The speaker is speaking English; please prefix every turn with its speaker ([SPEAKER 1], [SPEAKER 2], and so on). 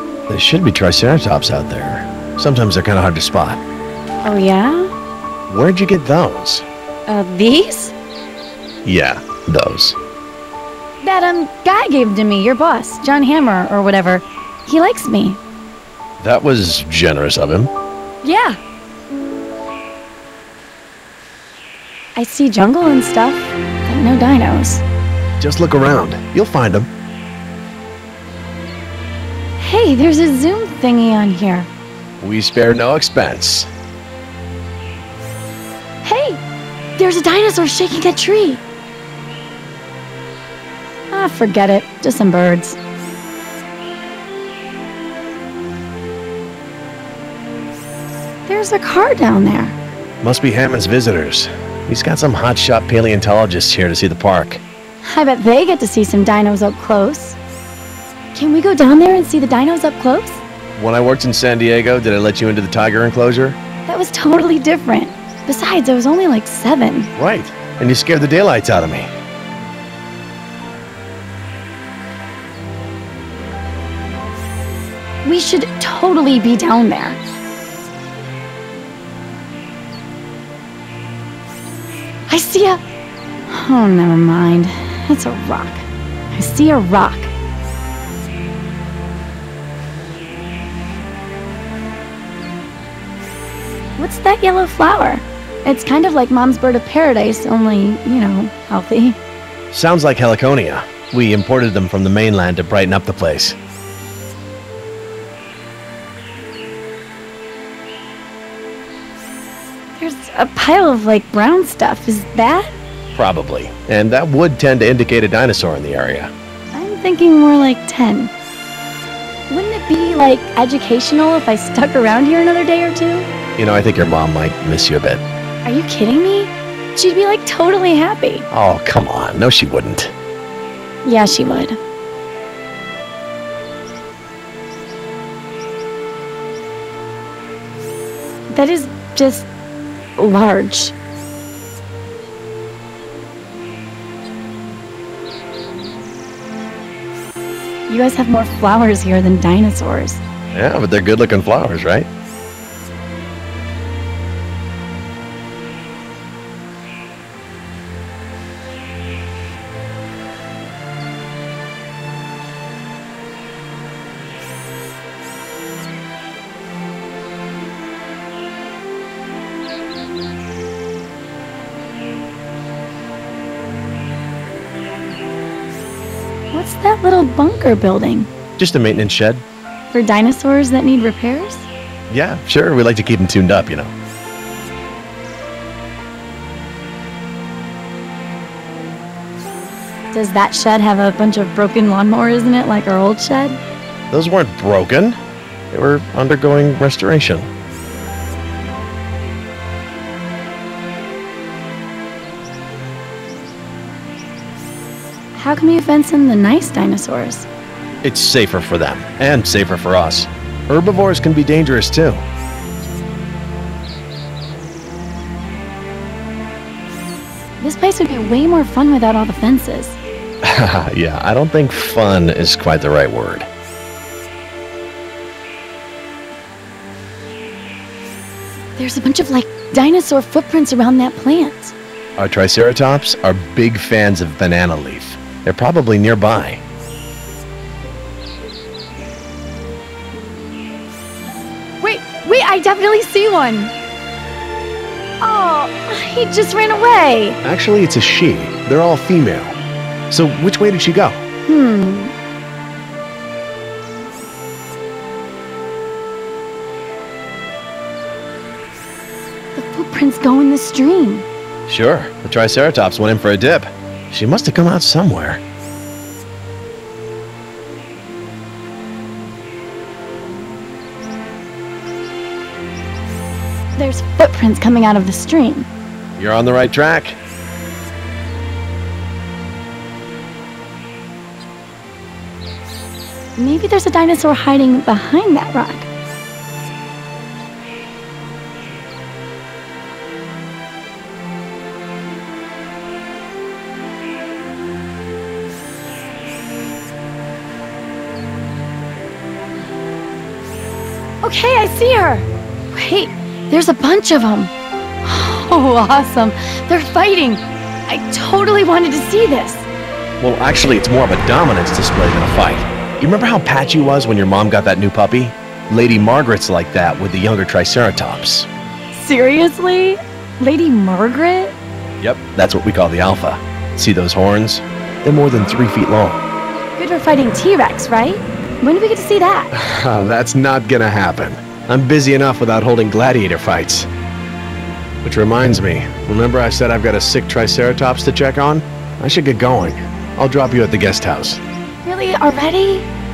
[SPEAKER 1] There should be Triceratops out there. Sometimes they're kind of hard to spot.
[SPEAKER 2] Oh, yeah?
[SPEAKER 1] Where'd you get those?
[SPEAKER 2] Uh, these?
[SPEAKER 1] Yeah, those.
[SPEAKER 2] That, um, guy gave to me, your boss, John Hammer, or whatever. He likes me.
[SPEAKER 1] That was generous of him.
[SPEAKER 2] Yeah. I see jungle and stuff, but no dinos.
[SPEAKER 1] Just look around. You'll find them.
[SPEAKER 2] On here.
[SPEAKER 1] We spare no expense.
[SPEAKER 2] Hey, there's a dinosaur shaking a tree. Ah, forget it. Just some birds. There's a car down there.
[SPEAKER 1] Must be Hammond's visitors. He's got some hotshot paleontologists here to see the park.
[SPEAKER 2] I bet they get to see some dinos up close. Can we go down there and see the dinos up close?
[SPEAKER 1] When I worked in San Diego, did I let you into the tiger enclosure?
[SPEAKER 2] That was totally different. Besides, I was only like seven.
[SPEAKER 1] Right. And you scared the daylights out of me.
[SPEAKER 2] We should totally be down there. I see a. Oh, never mind. It's a rock. I see a rock. What's that yellow flower? It's kind of like Mom's Bird of Paradise, only, you know, healthy.
[SPEAKER 1] Sounds like heliconia. We imported them from the mainland to brighten up the place.
[SPEAKER 2] There's a pile of like brown stuff. Is that?
[SPEAKER 1] Probably. And that would tend to indicate a dinosaur in the area.
[SPEAKER 2] I'm thinking more like 10. Wouldn't it be like educational if I stuck around here another day or two?
[SPEAKER 1] You know, I think your mom might miss you a bit.
[SPEAKER 2] Are you kidding me? She'd be like totally happy.
[SPEAKER 1] Oh, come on. No, she wouldn't.
[SPEAKER 2] Yeah, she would. That is just large. You guys have more flowers here than dinosaurs.
[SPEAKER 1] Yeah, but they're good looking flowers, right?
[SPEAKER 2] Bunker building?
[SPEAKER 1] Just a maintenance shed.
[SPEAKER 2] For dinosaurs that need repairs?
[SPEAKER 1] Yeah, sure. We like to keep them tuned up, you know.
[SPEAKER 2] Does that shed have a bunch of broken lawnmowers in it like our old shed?
[SPEAKER 1] Those weren't broken. They were undergoing restoration.
[SPEAKER 2] How come you fence in the nice dinosaurs?
[SPEAKER 1] It's safer for them, and safer for us. Herbivores can be dangerous too.
[SPEAKER 2] This place would be way more fun without all the fences.
[SPEAKER 1] yeah, I don't think fun is quite the right word.
[SPEAKER 2] There's a bunch of, like, dinosaur footprints around that plant.
[SPEAKER 1] Our Triceratops are big fans of banana leaf. They're probably nearby.
[SPEAKER 2] Wait, I definitely see one. Oh, he just ran away.
[SPEAKER 1] Actually, it's a she. They're all female. So, which way did she go?
[SPEAKER 2] Hmm. The footprints go in the stream.
[SPEAKER 1] Sure, the Triceratops went in for a dip. She must have come out somewhere.
[SPEAKER 2] There's footprints coming out of the stream.
[SPEAKER 1] You're on the right track.
[SPEAKER 2] Maybe there's a dinosaur hiding behind that rock. There's a bunch of them. Oh, awesome. They're fighting. I totally wanted to see this.
[SPEAKER 1] Well, actually, it's more of a dominance display than a fight. You remember how patchy was when your mom got that new puppy? Lady Margaret's like that with the younger Triceratops.
[SPEAKER 2] Seriously? Lady Margaret?
[SPEAKER 1] Yep, that's what we call the alpha. See those horns? They're more than three feet long.
[SPEAKER 2] Good for fighting T-Rex, right? When do we get to see that?
[SPEAKER 1] that's not gonna happen. I'm busy enough without holding gladiator fights. Which reminds me, remember I said I've got a sick Triceratops to check on? I should get going. I'll drop you at the guest house.
[SPEAKER 2] Really? Already?